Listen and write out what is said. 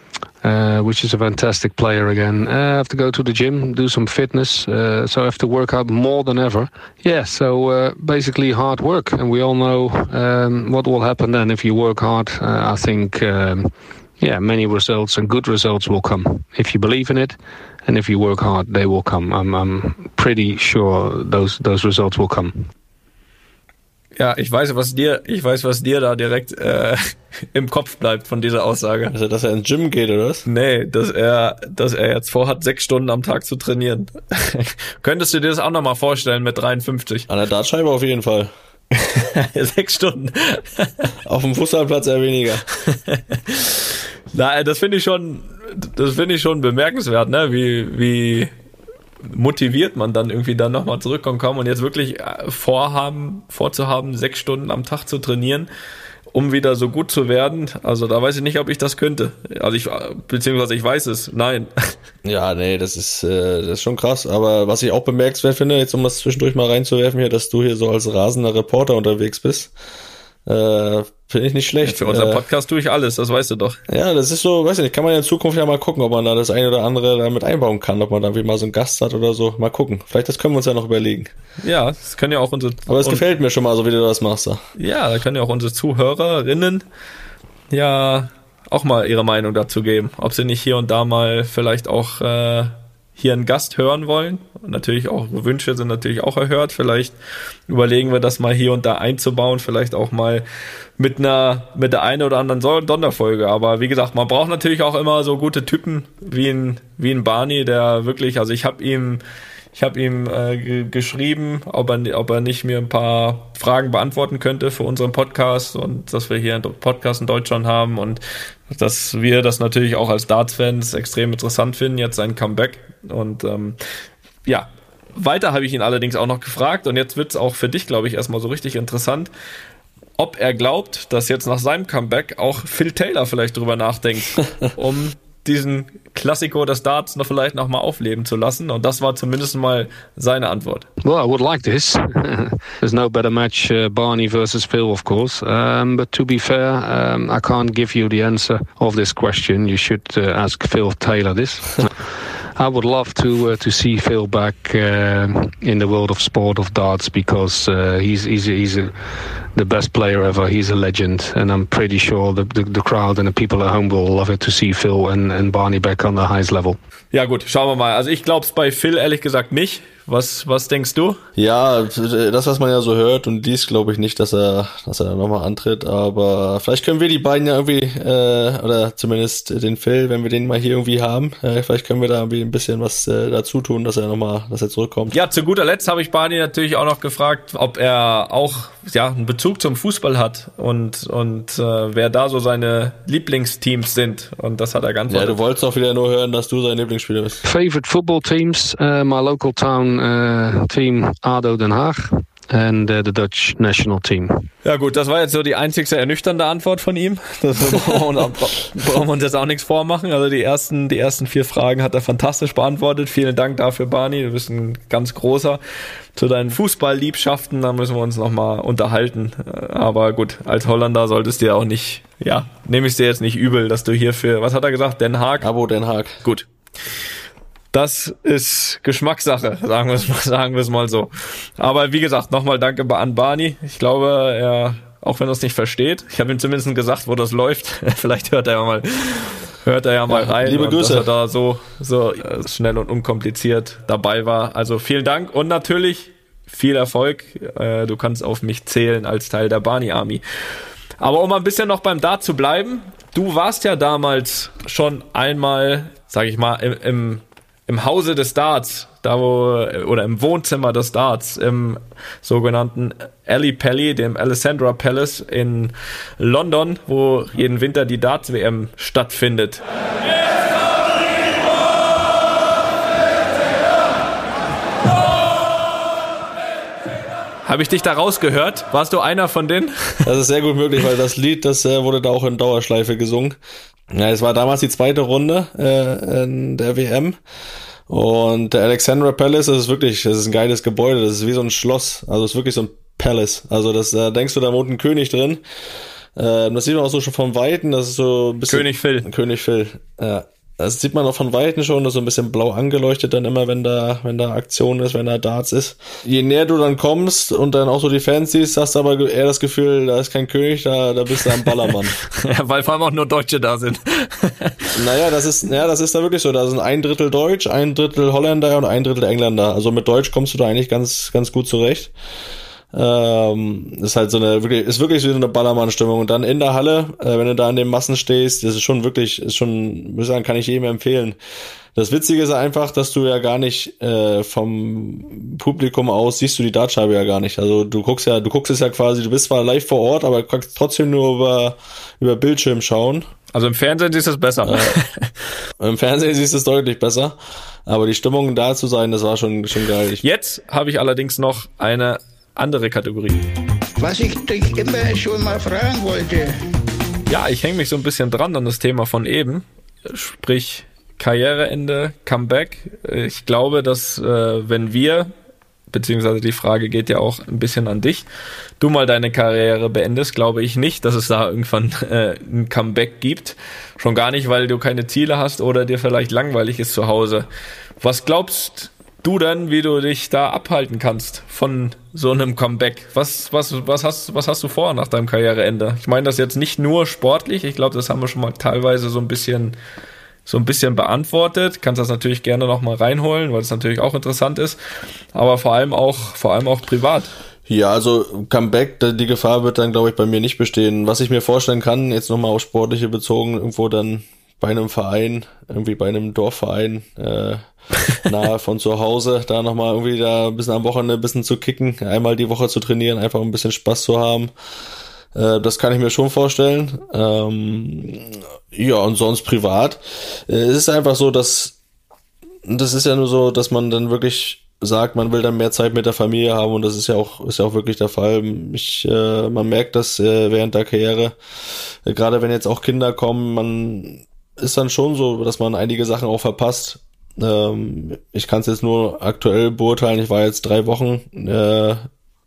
uh, which is a fantastic player again. Uh, I have to go to the gym, do some fitness, uh, so I have to work out more than ever. Yeah, so uh, basically hard work, and we all know um, what will happen then if you work hard. Uh, I think, um, yeah, many results and good results will come if you believe in it, and if you work hard, they will come. I'm, I'm pretty sure those those results will come. Ja, ich weiß, was dir, ich weiß, was dir da direkt äh, im Kopf bleibt von dieser Aussage. Also, dass er ins Gym geht, oder was? Nee, dass er, dass er jetzt vorhat, sechs Stunden am Tag zu trainieren. Könntest du dir das auch nochmal vorstellen mit 53? An der Dartscheibe auf jeden Fall. sechs Stunden. auf dem Fußballplatz eher weniger. Na, das finde ich schon, das finde ich schon bemerkenswert, ne? Wie, wie, motiviert man dann irgendwie dann nochmal zurückkommen kann und jetzt wirklich äh, vorhaben, vorzuhaben, sechs Stunden am Tag zu trainieren, um wieder so gut zu werden. Also da weiß ich nicht, ob ich das könnte. Also ich, beziehungsweise ich weiß es, nein. Ja, nee, das ist, äh, das ist schon krass. Aber was ich auch bemerkenswert finde, jetzt um das zwischendurch mal reinzuwerfen hier, dass du hier so als rasender Reporter unterwegs bist. Äh, Finde ich nicht schlecht. Ja, für unseren äh, Podcast tue ich alles, das weißt du doch. Ja, das ist so, weiß ich nicht, kann man in Zukunft ja mal gucken, ob man da das eine oder andere damit einbauen kann, ob man da wie mal so einen Gast hat oder so. Mal gucken. Vielleicht das können wir uns ja noch überlegen. Ja, das können ja auch unsere. Aber es gefällt mir schon mal so, wie du das machst. Da. Ja, da können ja auch unsere Zuhörerinnen ja auch mal ihre Meinung dazu geben, ob sie nicht hier und da mal vielleicht auch äh, hier einen Gast hören wollen. natürlich auch Wünsche sind natürlich auch erhört. Vielleicht überlegen wir das mal hier und da einzubauen, vielleicht auch mal mit einer mit der einen oder anderen Sonderfolge. Aber wie gesagt, man braucht natürlich auch immer so gute Typen wie ein wie ein Barney, der wirklich, also ich habe ihm ich habe ihm äh, geschrieben, ob er, ob er nicht mir ein paar Fragen beantworten könnte für unseren Podcast und dass wir hier einen Podcast in Deutschland haben und dass wir das natürlich auch als Darts-Fans extrem interessant finden, jetzt sein Comeback. Und ähm, ja, weiter habe ich ihn allerdings auch noch gefragt und jetzt wird es auch für dich, glaube ich, erstmal so richtig interessant, ob er glaubt, dass jetzt nach seinem Comeback auch Phil Taylor vielleicht drüber nachdenkt, um diesen Klassiko des Darts noch vielleicht noch mal aufleben zu lassen. Und das war zumindest mal seine Antwort. Well, I would like this. There's no better match, uh, Barney versus Phil, of course. Um, but to be fair, um, I can't give you the answer of this question. You should uh, ask Phil Taylor this. I would love to uh, to see Phil back uh, in the world of sport of darts because uh, he's he's he's a, the best player ever. He's a legend, and I'm pretty sure the, the, the crowd and the people at home will love it to see Phil and, and Barney back on the highest level. Ja gut, schauen wir mal. Also ich glaube es bei Phil ehrlich gesagt nicht. Was, was denkst du? Ja, das, was man ja so hört und dies glaube ich nicht, dass er, dass er da nochmal antritt, aber vielleicht können wir die beiden ja irgendwie, äh, oder zumindest den Phil, wenn wir den mal hier irgendwie haben, äh, vielleicht können wir da irgendwie ein bisschen was äh, dazu tun, dass er nochmal, dass er zurückkommt. Ja, zu guter Letzt habe ich Barney natürlich auch noch gefragt, ob er auch ja, einen Bezug zum Fußball hat und, und äh, wer da so seine Lieblingsteams sind. Und das hat er ganz Ja, du wolltest auch wieder nur hören, dass du sein Lieblingsspieler bist. Favorite football teams, uh, my local town uh, team ADO Den Haag and uh, the Dutch national team. Ja gut, das war jetzt so die einzigste ernüchternde Antwort von ihm. Das brauchen wir, brauchen wir uns jetzt auch nichts vormachen. Also die ersten, die ersten vier Fragen hat er fantastisch beantwortet. Vielen Dank dafür, Barney. Du bist ein ganz großer. Zu deinen Fußballliebschaften, da müssen wir uns nochmal unterhalten. Aber gut, als Holländer solltest du ja auch nicht, ja, nehme ich dir jetzt nicht übel, dass du hier für, was hat er gesagt, Den Haag? Abo Den Haag. Gut. Das ist Geschmackssache, sagen wir es mal, sagen wir es mal so. Aber wie gesagt, nochmal danke an Barney. Ich glaube, er, auch wenn er es nicht versteht, ich habe ihm zumindest gesagt, wo das läuft. Vielleicht hört er ja mal, hört er ja mal Ja, rein, liebe Grüße. dass er da so, so äh, schnell und unkompliziert dabei war. Also vielen Dank und natürlich viel Erfolg. Äh, Du kannst auf mich zählen als Teil der Barney Army. Aber um ein bisschen noch beim Dart zu bleiben, du warst ja damals schon einmal, sag ich mal, im, im, im Hause des Darts, da wo, oder im Wohnzimmer des Darts, im sogenannten Ali Pally, dem Alessandra Palace in London, wo jeden Winter die Darts-WM stattfindet. Habe ich dich da rausgehört? Warst du einer von denen? Das ist sehr gut möglich, weil das Lied, das äh, wurde da auch in Dauerschleife gesungen. Ja, es war damals die zweite Runde äh, in der WM. Und der Alexandra Palace, das ist wirklich, das ist ein geiles Gebäude, das ist wie so ein Schloss. Also es ist wirklich so ein Palace. Also das, da denkst du, da wohnt ein König drin. Äh, das sieht man auch so schon vom Weiten, das ist so ein bisschen. König Phil. König Phil, ja. Das sieht man auch von Weitem schon, das ist so ein bisschen blau angeleuchtet dann immer, wenn da, wenn da Aktion ist, wenn da Darts ist. Je näher du dann kommst und dann auch so die Fans siehst, hast du aber eher das Gefühl, da ist kein König, da, da bist du am Ballermann. Ja, weil vor allem auch nur Deutsche da sind. naja, das ist, ja, das ist da wirklich so. Da sind ein Drittel Deutsch, ein Drittel Holländer und ein Drittel Engländer. Also mit Deutsch kommst du da eigentlich ganz, ganz gut zurecht. Ähm, ist halt so eine wirklich, ist wirklich wie so eine Ballermann-Stimmung. Und dann in der Halle, äh, wenn du da in den Massen stehst, das ist schon wirklich, ist schon, muss ich sagen, kann ich jedem empfehlen. Das Witzige ist einfach, dass du ja gar nicht äh, vom Publikum aus siehst du die Dartscheibe ja gar nicht. Also du guckst ja, du guckst es ja quasi, du bist zwar live vor Ort, aber kannst trotzdem nur über über Bildschirm schauen. Also im Fernsehen ist es besser. Im Fernsehen siehst du es deutlich besser, aber die Stimmung da zu sein, das war schon schon geil. Ich, Jetzt habe ich allerdings noch eine andere Kategorie. Was ich dich immer schon mal fragen wollte. Ja, ich hänge mich so ein bisschen dran an das Thema von eben, sprich Karriereende, Comeback. Ich glaube, dass äh, wenn wir, beziehungsweise die Frage geht ja auch ein bisschen an dich, du mal deine Karriere beendest, glaube ich nicht, dass es da irgendwann äh, ein Comeback gibt. Schon gar nicht, weil du keine Ziele hast oder dir vielleicht langweilig ist zu Hause. Was glaubst du denn, wie du dich da abhalten kannst von so einem Comeback? Was, was, was, hast, was hast du vor nach deinem Karriereende? Ich meine das jetzt nicht nur sportlich, ich glaube, das haben wir schon mal teilweise so ein bisschen so ein bisschen beantwortet. Kannst das natürlich gerne noch mal reinholen, weil es natürlich auch interessant ist, aber vor allem auch vor allem auch privat. ja, also Comeback, die Gefahr wird dann, glaube ich, bei mir nicht bestehen. Was ich mir vorstellen kann, jetzt nochmal auf Sportliche bezogen, irgendwo dann bei einem Verein, irgendwie bei einem Dorfverein, äh, nahe von zu Hause, da nochmal irgendwie da ein bisschen am Wochenende ein bisschen zu kicken, einmal die Woche zu trainieren, einfach ein bisschen Spaß zu haben. Äh, das kann ich mir schon vorstellen. Ähm, ja, und sonst privat. Äh, es ist einfach so, dass das ist ja nur so, dass man dann wirklich sagt, man will dann mehr Zeit mit der Familie haben und das ist ja auch ist ja auch wirklich der Fall. Ich, äh, man merkt das äh, während der Karriere, äh, gerade wenn jetzt auch Kinder kommen, man ist dann schon so, dass man einige Sachen auch verpasst. Ähm, ich kann es jetzt nur aktuell beurteilen. Ich war jetzt drei Wochen äh,